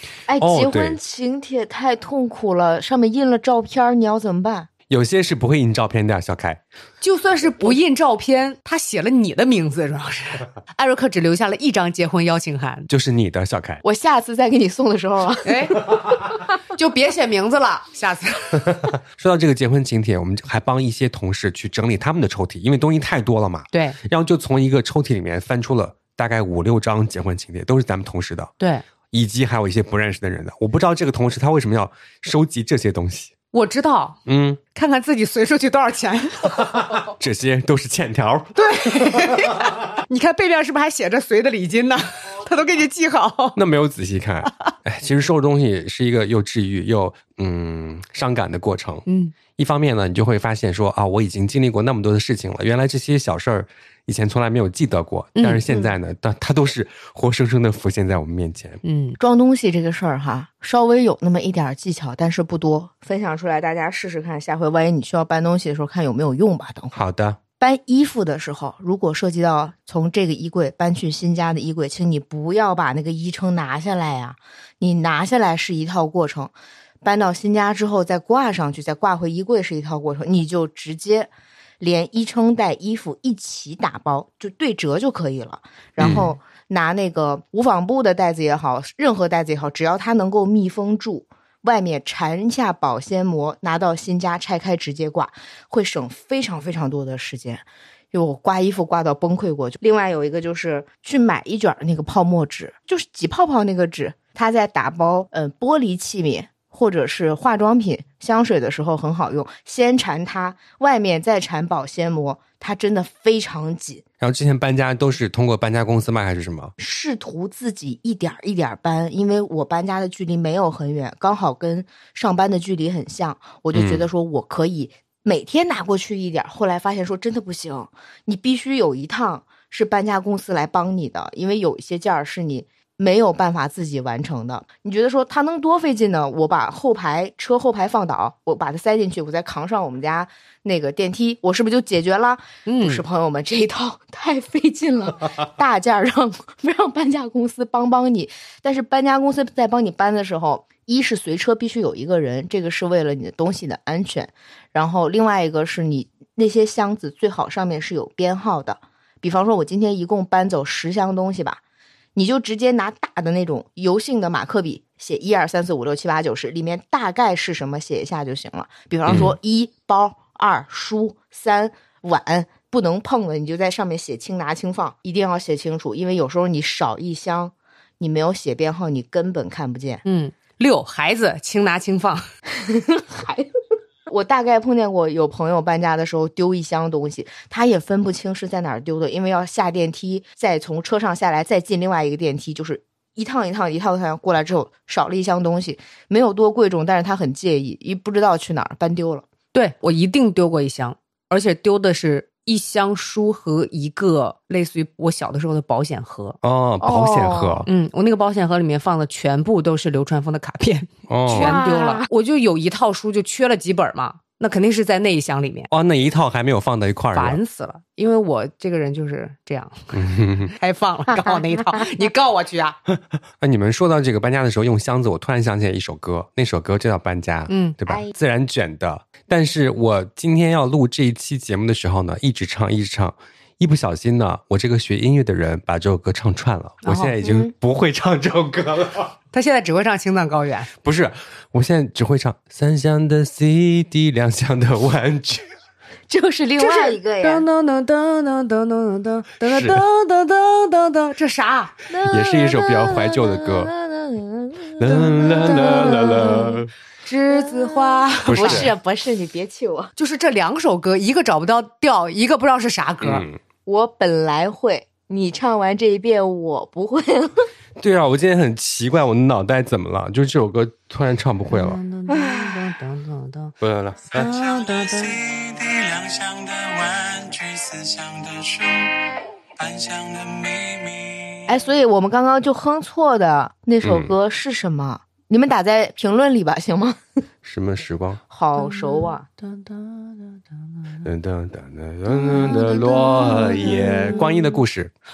哎，哦结对婚请帖太痛苦了，上面印了照片儿，你要怎么办？有些是不会印照片的，小凯。就算是不印照片，他写了你的名字，主要 是艾瑞克只留下了一张结婚邀请函，就是你的小凯，我下次再给你送的时候 啊，哎， 就别写名字了，下次。说到这个结婚请帖，我们还帮一些同事去整理他们的抽屉，因为东西太多了嘛。对然后就从一个抽屉里面翻出了大概五六张结婚请帖，都是咱们同事的，对，以及还有一些不认识的人的。我不知道这个同事他为什么要收集这些东西。我知道，嗯，看看自己随出去多少钱。 这些都是欠条。你看背面是不是还写着随的礼 金呢？他都给你记好。那没有仔细看，哎，其实收拾东西是一个又治愈又嗯伤感的过程。嗯，一方面呢，你就会发现说啊，我已经经历过那么多的事情了，原来这些小事儿以前从来没有记得过，嗯但是现在呢，它它都是活生生的浮现在我们面前。嗯，装东西这个事儿哈，稍微有那么一点儿技巧，但是不多，分享出来大家试试看，下回万一你需要搬东西的时候看有没有用吧。等会儿好的，搬衣服的时候，如果涉及到从这个衣柜搬去新家的衣柜，请你不要把那个衣撑拿下来呀、你拿下来是一套过程，搬到新家之后再挂上去，再挂回衣柜是一套过程，你就直接连衣撑带衣服一起打包，就对折就可以了。然后拿那个无纺布的袋子也好，任何袋子也好，只要它能够密封住。外面缠一下保鲜膜，拿到新家拆开直接挂，会省非常非常多的时间。就我刮衣服刮到崩溃过。另外有一个就是去买一卷儿那个泡沫纸，就是挤泡泡那个纸，它在打包呃玻璃器皿或者是化妆品、香水的时候很好用，先缠它，外面再缠保鲜膜，它真的非常紧。然后之前搬家都是通过搬家公司卖还是什么？试图自己一点儿一点儿搬，因为我搬家的距离没有很远，刚好跟上班的距离很像，我就觉得说我可以每天拿过去一点儿。后来发现说真的不行，你必须有一趟是搬家公司来帮你的，因为有一些件儿是你。没有办法自己完成的，你觉得说它能多费劲呢？我把后排车后排放倒，我把它塞进去，我再扛上我们家那个电梯，我是不是就解决了？嗯不是朋友们，这一套 太费劲了，大件儿让让搬家公司帮帮你，但是搬家公司在帮你搬的时候，一是随车必须有一个人，这个是为了你的东西的安全，然后另外一个是你那些箱子最好上面是有编号的，比方说我今天一共搬走十箱东西吧，你就直接拿大的那种油性的马克笔写一二三四五六七八九十，里面大概是什么写一下就行了。比方说一包、二书、三碗。不能碰的，你就在上面写轻拿轻放，一定要写清楚，因为有时候你少一箱，你没有写编号，你根本看不见。嗯，六孩子轻拿轻放。还我大概碰见过有朋友搬家的时候丢一箱东西，他也分不清是在哪儿丢的，因为要下电梯，再从车上下来，再进另外一个电梯，就是一趟一趟一趟一趟过来之后，少了一箱东西，没有多贵重，但是他很介意，一不知道去哪儿搬丢了。对我一定丢过一箱，而且丢的是一箱书和一个类似于我小的时候的保险盒。哦，保险盒，嗯，我那个保险盒里面放的全部都是流川枫的卡片，哦全全丢了哇。我就有一套书，就缺了几本嘛，那肯定是在那一箱里面，哦，那一套还没有放到一块儿呢。烦死了。因为我这个人就是这样，嗯开放了，刚好那一套，你告我去啊！那你们说到这个搬家的时候用箱子，我突然想起来一首歌，那首歌就叫《搬家》，嗯对吧哎？自然卷的。但是我今天要录这一期节目的时候呢，一直唱，一直唱。一不小心呢，我这个学音乐的人把这首歌唱串了。我然后现在已经嗯不会唱这首歌了，他现在只会唱《青藏高原》，不是，我现在只会唱三箱的 CD，两箱的玩具。就是另这外是一个呀噔，噔噔噔噔噔噔噔噔噔噔噔噔噔噔，这啥？也是一首比较怀旧的歌。啦啦啦啦 啦，栀子花。不不是不是，你别气我。就是这两首歌，一个找不到调，一个不知道是啥歌。嗯，我本来会，你唱完这一遍我不会了。对啊，我今天很奇怪，我脑袋怎么了？就是这首歌突然唱不会嗯了。不不不，哎 CD 两箱的玩具，四箱的书，半箱的秘密。哎，所以我们刚刚就哼错的那首歌是什么？你们打在评论里吧，行吗？什么时光？好熟啊！！噔嗯噔噔噔噔的落叶，光阴的故事。